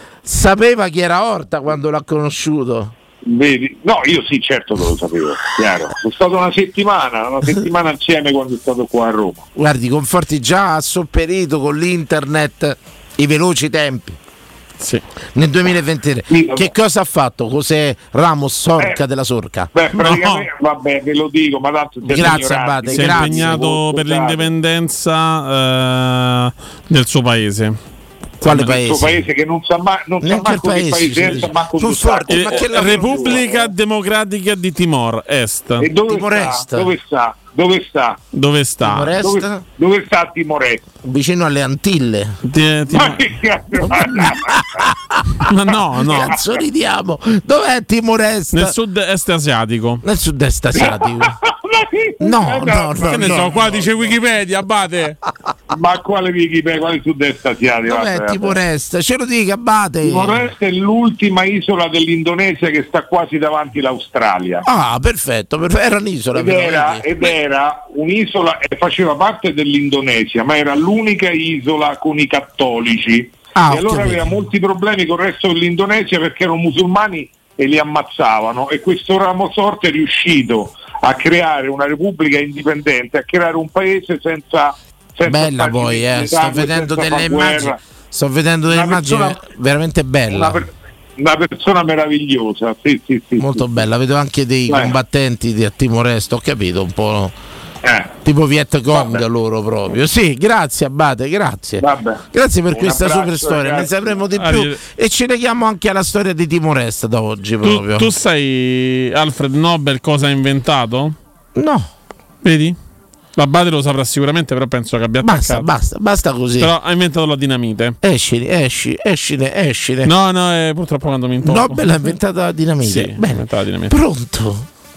sapeva chi era Orta quando l'ha conosciuto. Vedi? No, io sì, certo che lo sapevo, chiaro. Sono stato una settimana, una settimana insieme quando è stato qua a Roma. Guardi, Conforti già ha sopperito con l'internet i veloci tempi. Nel 2023, che cosa ha fatto José Ramos Sorca della Sorca? Eh. Beh, praticamente, vabbè, ve lo dico, ma tanto siete Grazie, ignoranti, Abate, siete si è impegnato ignoranti, per scusate. l'indipendenza eh, del suo paese. Quale Il suo paese che non sa mai, non sa manco che paese è, sa manco Eh, dove sta. Eh, Repubblica Democratica di Timor Est. E dove sta? Dove sta? Dove sta? Dove sta? Dove, dove sta Timorese? Vicino alle Antille. Ma che cazzo? Ma no, no. Cazzo ridiamo. Dov'è Timor-Est? Nel sud-est asiatico. Nel sud-est asiatico. Esatto. no, no, Che ne no, so, no, qua dice Wikipedia, abate. Ma quale Wikipedia? Quale sud-est asiatico? Dov'è Vabbè, vabbè. Timor-Est? Eh, Ce lo dica, abate. Timor-Est è l'ultima isola dell'Indonesia che sta quasi davanti all'Australia. Ah, perfetto, perfetto. era un'isola. Ed però, era, vedi? ed era un'isola e faceva parte dell'Indonesia, ma era l'unica isola con i cattolici. Ah, e ho allora aveva capito. molti problemi con il resto dell'Indonesia perché erano musulmani e li ammazzavano. E questo ramo sorte è riuscito a creare una repubblica indipendente, a creare un paese senza. senza Bella farci poi, eh. Sto sangue, vedendo senza delle far guerra. immagini. Sto vedendo delle Una persona- immagini veramente Una, belle. per- una persona meravigliosa, sì, sì, sì. Molto sì. bella, vedo anche dei Eh. combattenti di a Timor-Est, ho capito un po'. Eh. Tipo Viet Cong loro proprio. Sì, grazie Abate, grazie. Vabbè. Grazie per Un questa abbraccio, super storia, ne ragazzi. sapremo di più. Arrivederci. E ci leghiamo anche alla storia di Timor-Est da oggi Tu, proprio. tu sai Alfred Nobel cosa ha inventato? No. Vedi? L'abate lo saprà sicuramente, però penso che abbia Basta, attaccato. basta, basta così. Però ha inventato la dinamite. Escine, esci, escine, escine. No, no, eh, purtroppo quando mi intorno. Nobel ha inventata la dinamite. Sì, ha Bene. inventato la dinamite. Pronto?